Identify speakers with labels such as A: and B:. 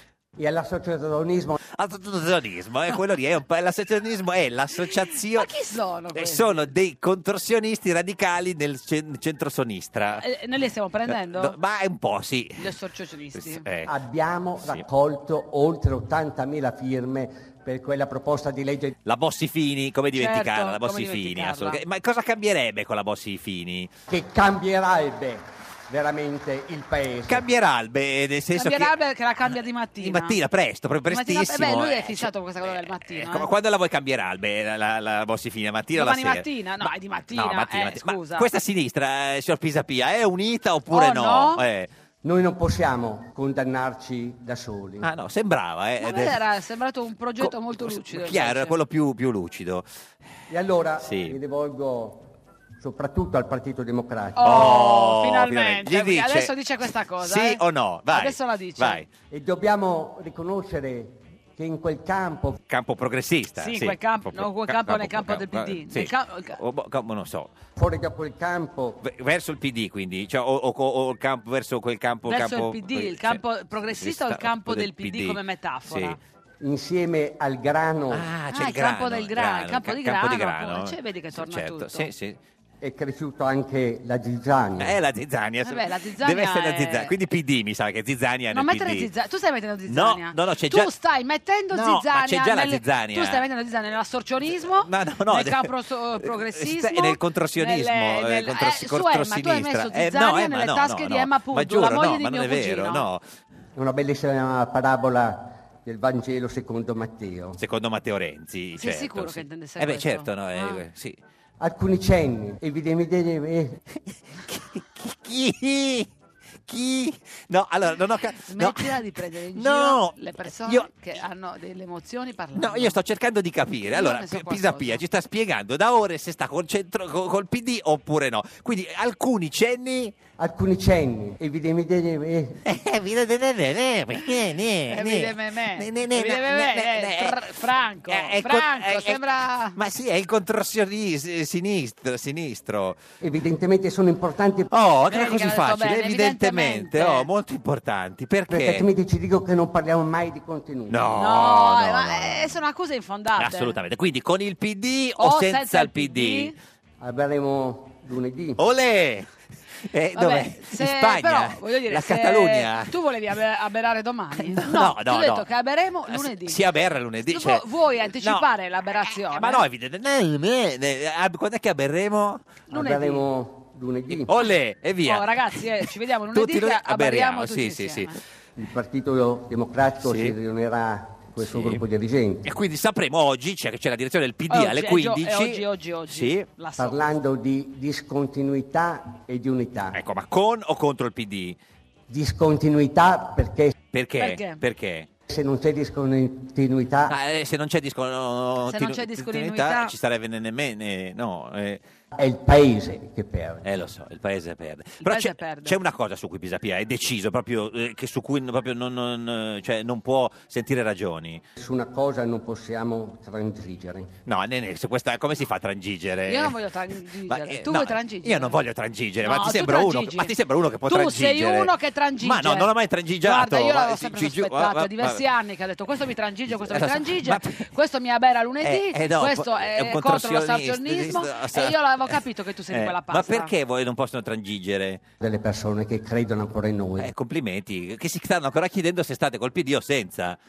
A: e all'associazionismo
B: Associazionismo, eh, quello lì è un pa- l'associazionismo è
C: ma
B: l'associazione.
C: chi sono
B: eh,
C: questi?
B: sono dei contorsionisti radicali del cen- centro-sonistra.
C: Eh, noi li stiamo prendendo?
B: No, ma è un po' sì.
C: Gli associazionisti.
B: Eh,
A: abbiamo
B: Sì.
A: raccolto oltre 80.000 firme per quella proposta di legge
B: La Bossi Fini, come
C: Certo,
B: dimenticarla? la
C: come
B: Bossi Fini,
C: dimenticarla.
B: assolutamente. Eh, Ma cosa cambierebbe con la Bossi Fini?
A: che cambierebbe veramente il paese.
B: Cambierebbe, nel senso
C: Cambierà
B: che.
C: perché la cambia di mattina.
B: Di mattina, presto, proprio
C: Di mattina-
B: prestissimo.
C: eh beh, lui è
B: eh,
C: fissato
B: cioè,
C: con questa cosa del
B: eh,
C: mattino,
B: ecco, ma
C: eh.
B: quando la vuoi cambieralbe la, la, la Bossi Fini? La mattina o la
C: Domani
B: sera?
C: mattina? No, è di mattina,
B: No, mattina,
C: eh,
B: mattina. Ma
C: scusa.
B: questa sinistra, eh, signor Pisapia, è unita oppure
C: Oh,
B: no?
C: no?
B: Eh.
A: Noi non possiamo condannarci da soli.
B: Ah no, sembrava. Eh,
C: Ma
B: ed
C: guarda,
B: è-
C: era cioè. sembrato un progetto
B: co-
C: molto
B: s-
C: lucido.
B: Chiaro, era
C: invece.
B: quello più, più lucido.
A: E allora
B: Sì.
A: mi rivolgo soprattutto al Partito Democratico
C: Oh,
B: Oh,
C: finalmente.
B: finalmente. Gli dice-
C: Adesso dice questa cosa.
B: Sì
C: eh.
B: o no? Vai.
C: Adesso la dice.
B: Vai.
A: e dobbiamo riconoscere che in quel campo
B: Campo progressista.
C: Sì, quel campo-
B: proprio-
C: no, quel
B: ca-
C: campo nel campo del PD.
B: Sì.
C: Nel ca-
B: O bo- campo, boh, non so.
A: fuori da quel campo
B: V- Verso il PD, quindi, cioè, o, o- o il campo verso quel campo.
C: Verso
B: campo-
C: il PD, il
B: quel-
C: campo
B: sì,
C: progressista o il campo del PD come metafora?
B: Sì.
A: insieme al grano
B: Ah, c'è il,
C: Ah, il campo
B: grano,
C: del
B: il
C: grano, il campo
B: ca-
C: di grano, appunto. Cioè, vedi che
B: Sì,
C: torna
B: certo.
C: tutto.
B: Sì, sì.
A: è cresciuto anche la zizzania.
B: Eh, la zizzania.
C: Vabbè, la zizzania
B: Deve essere la
C: è-
B: zizzania. Quindi PD mi sa che zizzania è
C: Non
B: nel
C: mettere
B: PD.
C: zizzania. Tu stai mettendo zizzania.
B: No, no, no, c'è
C: tu
B: già-
C: stai mettendo
B: No, ma
C: zizzania.
B: c'è già la
C: nel-
B: zizzania.
C: Tu stai mettendo zizzania nell'assorcionismo,
B: No, no, no.
C: nel campo so- eh, progressismo
B: E nel controsionismo.
C: nelle-
B: eh,
C: nel-
B: contro-
C: eh, su Emma, tu hai messo
B: controsinistra. Eh,
C: zizzania
B: Emma,
C: nelle tasche di Emma Punto,
B: Ma giuro,
C: la moglie
B: no,
C: di
B: ma
C: mio
B: non è vero,
C: cugino.
B: no.
A: È una bellissima parabola del Vangelo secondo Matteo.
B: Secondo Matteo Renzi.
C: Sei
B: certo,
C: sicuro
B: sì.
C: che intendesse
B: Eh beh,
C: questo?
B: certo, no. eh,
C: Ah.
B: sì.
A: Alcuni cenni, evidentemente eh.
B: Chi? Chi? No, allora, non ho ca- no.
C: Smettila di prendere in
B: No,
C: giro le persone
B: io-
C: che hanno delle emozioni parlando.
B: No, io sto cercando di capire.
C: Io
B: Allora,
C: ne so
B: P-
C: qualcosa.
B: Pisapia ci sta spiegando da ore se sta col, centro- co- col PD oppure no. Quindi alcuni cenni. Eh,
A: alcuni cenni, evidentemente eh.
C: Evidentemente.
B: Evidentemente.
C: Evidentemente.
B: eh,
C: Fr- Franco,
B: ecco,
C: Franco, sembra-
B: Ma sì, è il contorsionista sinistro, sinistro.
A: evidentemente sono importanti
B: Oh, che
C: Vedi
B: era
C: che
B: così
C: l'ha detto
B: facile,
C: bene,
B: evidentemente.
C: evidentemente.
B: Oh, molto importanti.
A: perché
B: Perché?
A: altrimenti ci dico che non parliamo mai di contenuti.
B: No,
C: No,
B: no,
C: eh, ma,
B: no, no.
C: eh, sono accuse infondate.
B: Ah, Assolutamente. Quindi con il PD o, senza, il PD?
A: Avremo lunedì.
B: Olè! Eh,
C: Vabbè,
B: dove?
C: se-
B: In Spagna,
C: però, voglio dire,
B: la
C: se-
B: Catalogna.
C: Tu volevi abe- aberare domani?
B: No, no,
C: ti ho
B: no,
C: detto
B: no.
C: che aberemo
B: Eh,
C: lunedì.
B: Si aberra lunedì.
C: Tu
B: cioè-
C: vu- vuoi anticipare l'aberazione?
B: Eh, ma no, evidentemente. Quando è che aberremo?
C: lunedì.
A: Avremo lunedì.
B: Olè, e via.
C: Oh, ragazzi, eh, ci vediamo lunedì
B: Tutti
C: che
B: noi
C: aberriamo
B: aberriamo, sì,
C: tutti
B: sì,
C: insieme.
B: sì.
A: Il Partito Democratico
B: Sì.
A: si riunirà questo
B: Sì.
A: gruppo dirigente
B: E quindi sapremo oggi, c'è, c'è la direzione del PD
C: Oggi,
B: alle
C: eh, gio-
B: 15.
C: eh, oggi, oggi, oggi.
B: Sì.
C: La so.
A: parlando di discontinuità e di unità.
B: Ecco, ma con o contro il PD?
A: Discontinuità perché
B: Perché?
C: Perché?
A: se non c'è discontinuità
B: Ah, eh, se non c'è discontinuità,
C: Se non c'è discontinuità-
B: ci sarebbe nemmeno. No, eh,
A: è il paese che perde.
B: Eh lo so, il paese perde.
C: Il
B: Però
C: paese
B: c'è,
C: perde.
B: c'è una cosa su cui Pisapia è deciso, proprio, eh, che su cui proprio non, non, eh, cioè, non può sentire ragioni.
A: Su una cosa non possiamo transigere.
B: No, Nene, su questa, come si fa a trangigere?
C: Io non voglio trangigere. Tu
B: eh, no,
C: vuoi trangigere?
B: Io non voglio trangigere,
C: No,
B: ma, ti
C: tu
B: sembra uno,
C: trangigi.
B: ma ti sembra uno che può
C: Tu
B: trangigere?
C: sei uno che trangige.
B: Ma no, non l'ho mai trangigiato.
C: Guarda, io
B: ma-
C: l'ho
B: Eh, sì,
C: sempre
B: ci giu-
C: sospettato.
B: ma- ma-
C: È diversi anni che ha detto questo mi trangige, questo mi
B: Eh, lo so,
C: trangige,
B: ma-
C: questo mi abera lunedì,
B: Eh, eh, no,
C: questo
B: po-
C: è,
B: un
C: contro lo
B: contorsionista,
C: sarcionismo.
B: sa-
C: E io l'avevo capito che tu sei di
B: Eh,
C: quella pasta.
B: Ma perché voi non possono trangigere?
A: Delle persone che credono ancora in noi
B: Eh, complimenti, che si stanno ancora chiedendo se state col PD o senza.